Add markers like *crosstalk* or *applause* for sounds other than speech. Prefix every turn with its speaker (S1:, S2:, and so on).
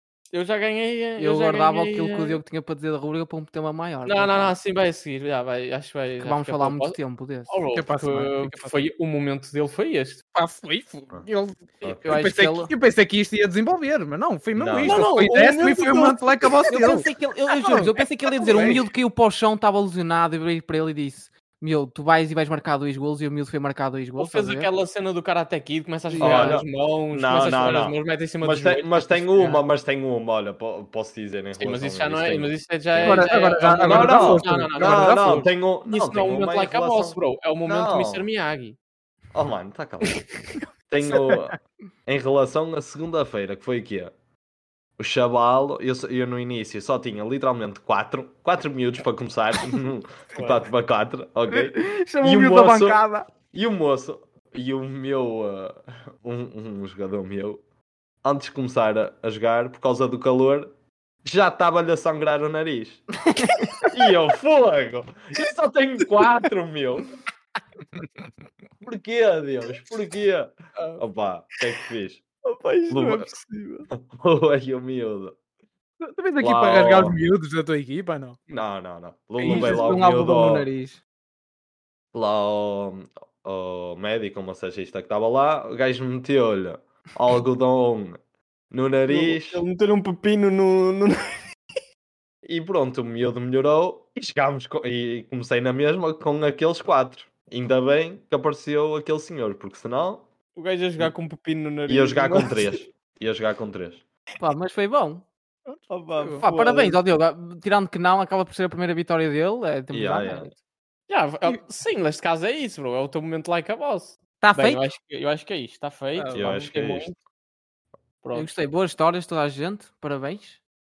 S1: Eu já ganhei. eh,
S2: Eu
S1: já
S2: guardava
S1: ganhei,
S2: aquilo que o
S1: eh,
S2: Diogo tinha para dizer da rubrica para um tema maior.
S1: Não,
S2: pá,
S1: não,
S2: pá,
S1: não, assim vai a seguir. Já, vai, acho que vai.
S2: que
S1: já
S2: vamos
S1: fica
S2: falar há
S1: para o
S2: muito
S1: pós-
S2: tempo desse.
S1: Oh, bro,
S3: Fica para a semana,
S1: foi-
S3: fica para a
S1: foi, o momento dele foi este.
S3: Pá, foi, foi. Ele-
S2: Eu
S3: Eu
S2: acho
S3: pensei,
S2: que
S3: que,
S2: ele-
S3: eu pensei que isto ia desenvolver, mas não, foi mesmo
S4: Não.
S3: isto.
S1: Não, não,
S3: foi
S1: o
S3: décimo e
S1: momento
S3: foi um
S1: dele-
S3: monte like a vossa
S2: Eu
S3: dele.
S2: pensei que ele, eu,
S1: Ah,
S2: eu juro, eu pensei que ele ia dizer, o
S3: bem.
S2: miúdo caiu para o chão, estava lesionado, e virei para ele e disse, meu, tu vais e vais marcar dois golos, e o miúdo foi marcar dois
S1: Ele
S2: golos.
S1: fez
S2: estás a ver?
S1: aquela cena do Karate Kid, começa a
S2: Já.
S1: esfregar
S4: Olha,
S1: as mãos, começa
S4: não,
S1: a esfregar
S4: não,
S1: as
S4: não.
S1: mãos, mete em cima
S4: Mas
S1: dos
S4: tem,
S1: joelhos,
S4: mas
S1: começa a
S4: tem
S1: esfregar.
S4: uma, mas tem uma, olha, po- posso dizer em
S1: Sim, mas
S4: relação
S1: isso
S4: a
S1: já não é,
S4: tem-
S1: mas isso é- já é...
S3: Agora-
S1: já é-
S3: agora-
S1: já-
S3: agora
S1: agora
S3: já
S1: não,
S3: foste,
S1: não, não, não,
S4: Não,
S3: agora já
S1: agora
S4: não,
S3: foste.
S4: tenho, não,
S1: Isso não, é o
S4: tenho uma
S1: momento
S4: em
S1: like a
S4: relação-
S1: boss, bro. É o momento
S4: Não.
S1: Mr. Miyagi.
S4: Oh, mano, está calmo. Tenho em relação à segunda-feira, que foi o quê? O chavalo, eu, só- eu no início só tinha literalmente quatro, quatro miúdos para começar, num- quatado para quatro, ok?
S3: Chamou
S4: E
S3: o
S4: o
S3: miúdo da
S4: moço-
S3: bancada.
S4: E o moço, e o meu, ah, um, um jogador meu, antes de começar a, a jogar, por causa do calor, já estava-lhe a sangrar o nariz. e eu, fogo! Eu só tenho quatro, meu! Porquê, Deus? Porquê? Opa, o que é que fiz?
S1: Ah. Opa, isto
S4: não é Luva. *laughs*
S1: possível.
S4: Levei o miúdo.
S3: Tu vens aqui
S4: Uau.
S3: para rasgar os miúdos da tua equipa, não? É
S4: Não, não, não.
S2: E
S4: Levei
S2: fez
S4: lá o
S2: um algodão
S4: miúdo
S2: no
S4: ao-
S2: nariz.
S4: lá ao, ao médico, ao massagista que estava lá, o gajo meteu-lhe algodão no nariz
S1: Ele meteu um pepino no... no...
S4: e pronto, o miúdo melhorou e chegámos co- e comecei na mesma com aqueles quatro. Ainda bem que apareceu aquele senhor, porque senão
S1: O gajo a jogar com um pepino no nariz.
S4: ia
S1: *laughs*
S4: jogar com um
S1: Nossa,
S4: três. Ia jogar com três.
S2: Pá, mas foi bom.
S1: opa,
S2: Pá,
S1: foda-se.
S2: parabéns ao Diogo. ah, Tirando que não, acaba por ser a primeira vitória dele. É, temos
S4: Yeah,
S2: de dar
S4: yeah.
S2: mérito.
S1: Já, é- sim, neste caso é isso, bro. É o teu momento like a boss.
S2: Está
S4: Tá
S1: Bem,
S2: Tá feito?
S1: eu, acho que, eu acho que é isto. Está feito.
S3: Ah,
S4: eu
S1: vamos
S4: acho que
S1: ter
S4: é
S1: muito.
S4: isto.
S2: Eu
S1: Pronto,
S2: gostei. Boas histórias, toda a gente. Parabéns.